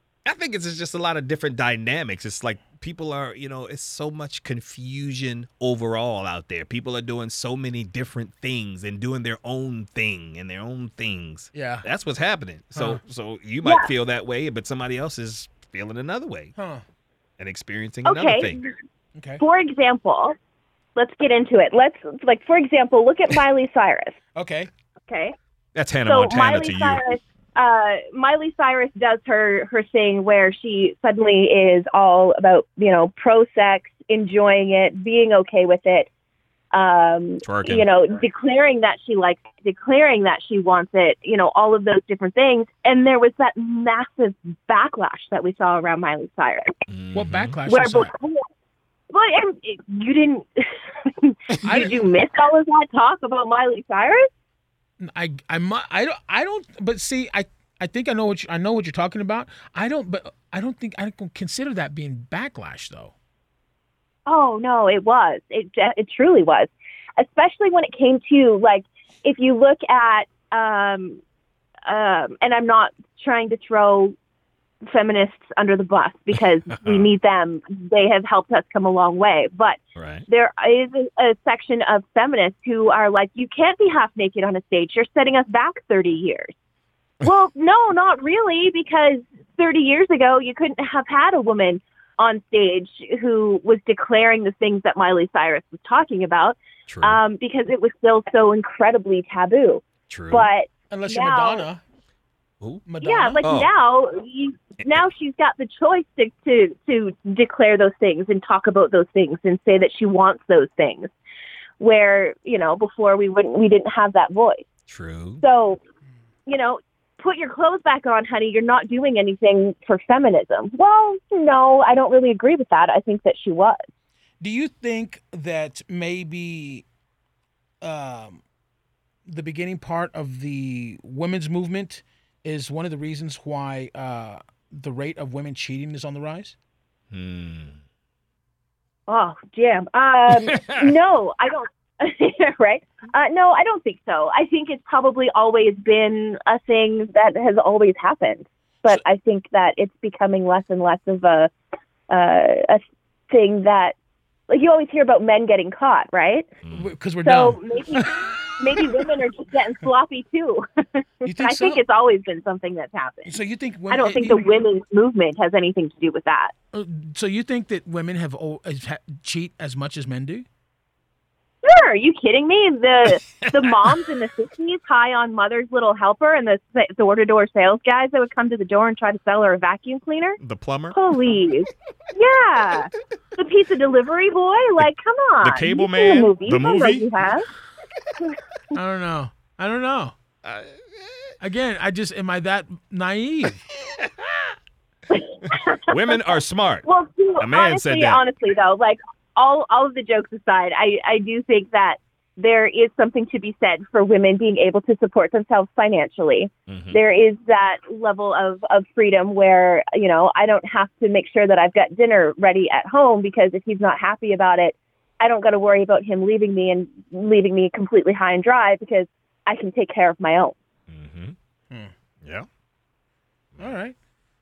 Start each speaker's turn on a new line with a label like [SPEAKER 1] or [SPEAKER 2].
[SPEAKER 1] I think it's just a lot of different dynamics. It's like people are, you know, it's so much confusion overall out there. People are doing so many different things and doing their own thing and their own things.
[SPEAKER 2] yeah,
[SPEAKER 1] That's what's happening. So
[SPEAKER 2] Huh.
[SPEAKER 1] so you might
[SPEAKER 3] Yeah.
[SPEAKER 1] feel that way, but somebody else is feeling another way
[SPEAKER 2] huh,
[SPEAKER 1] and experiencing another
[SPEAKER 3] Okay.
[SPEAKER 1] thing.
[SPEAKER 2] okay,
[SPEAKER 3] For example, let's get into it. Let's like for example, look at Miley Cyrus,
[SPEAKER 2] okay,
[SPEAKER 3] okay?
[SPEAKER 1] That's Hannah
[SPEAKER 3] so
[SPEAKER 1] Montana
[SPEAKER 3] Miley
[SPEAKER 1] to you.
[SPEAKER 3] Cyrus, uh, Miley Cyrus does her her thing where she suddenly is all about you know pro sex, enjoying it, being okay with it, um,
[SPEAKER 1] Twerking.
[SPEAKER 3] you know, declaring that she likes, it, declaring that she wants it, you know, all of those different things. And there was that massive backlash that we saw around Miley Cyrus,
[SPEAKER 2] what
[SPEAKER 1] Mhm.
[SPEAKER 2] backlash?
[SPEAKER 3] where
[SPEAKER 2] is that?
[SPEAKER 3] before- but and it- you didn't.
[SPEAKER 2] I
[SPEAKER 3] did you miss all of that talk about Miley Cyrus?
[SPEAKER 2] I I mu- I don't I don't but see I I think I know what you, I know what you're talking about. I don't but I don't think I don't consider that being backlash though.
[SPEAKER 3] Oh no, it was. It de- it truly was, especially when it came to like if you look at um, um, and I'm not trying to throw feminists under the bus because we need them. They have helped us come a long way, but
[SPEAKER 1] Right.
[SPEAKER 3] there is a, a section of feminists who are like, you can't be half naked on a stage. You're setting us back 30 years. Well, no, not really, because 30 years ago, you couldn't have had a woman on stage who was declaring the things that Miley Cyrus was talking about
[SPEAKER 1] True.
[SPEAKER 3] um, because it was still so incredibly taboo.
[SPEAKER 1] true.
[SPEAKER 3] But
[SPEAKER 2] Unless
[SPEAKER 3] No.
[SPEAKER 2] you're Madonna.
[SPEAKER 1] Ooh.
[SPEAKER 2] Madonna.
[SPEAKER 3] yeah, like
[SPEAKER 1] Oh.
[SPEAKER 3] now, you, now she's got the choice to, to to declare those things and talk about those things and say that she wants those things. Where you know before we wouldn't we didn't have that voice.
[SPEAKER 1] True.
[SPEAKER 3] So, you know, put your clothes back on, honey. You're not doing anything for feminism. Well, no, I don't really agree with that. I think that she was.
[SPEAKER 2] Do you think that maybe um, the beginning part of the women's movement is one of the reasons why uh, the rate of women cheating is on the rise?
[SPEAKER 1] Hmm.
[SPEAKER 3] Oh, damn. Um, no, I don't. right? Uh, no, I don't think so. I think it's probably always been a thing that has always happened, but I think that it's becoming less and less of a uh, a thing that like you always hear about men getting caught, right?
[SPEAKER 2] because we're
[SPEAKER 3] So
[SPEAKER 2] down.
[SPEAKER 3] maybe maybe women are just getting sloppy too.
[SPEAKER 2] You think
[SPEAKER 3] I
[SPEAKER 2] so?
[SPEAKER 3] think it's always been something that's happened.
[SPEAKER 2] So you think women, eh,
[SPEAKER 3] I don't think the women's movement has anything to do with that.
[SPEAKER 2] Uh, So you think that women have o- has ha- cheat as much as men do?
[SPEAKER 3] Sure, are you kidding me? The the moms in the fifties high on Mother's Little Helper and the the door to door sales guys that would come to the door and try to sell her a vacuum cleaner.
[SPEAKER 1] The plumber,
[SPEAKER 3] Please, yeah, the pizza delivery boy. Like, come on,
[SPEAKER 1] The cable
[SPEAKER 3] You've seen
[SPEAKER 1] man,
[SPEAKER 3] the movie,
[SPEAKER 1] the
[SPEAKER 3] Sounds like
[SPEAKER 1] movie.
[SPEAKER 3] you have.
[SPEAKER 2] I don't know. I don't know. Again, I just am I that naive?
[SPEAKER 1] women are smart.
[SPEAKER 3] Well, too,
[SPEAKER 1] A man
[SPEAKER 3] honestly,
[SPEAKER 1] said that.
[SPEAKER 3] honestly though, like all all of the jokes aside, I I do think that there is something to be said for women being able to support themselves financially.
[SPEAKER 1] Mhm.
[SPEAKER 3] There is that level of of freedom where you know I don't have to make sure that I've got dinner ready at home because if he's not happy about it, I don't got to worry about him leaving me and leaving me completely high and dry because I can take care of my own.
[SPEAKER 1] Mhm.
[SPEAKER 2] Hmm.
[SPEAKER 1] Yeah,
[SPEAKER 2] All right.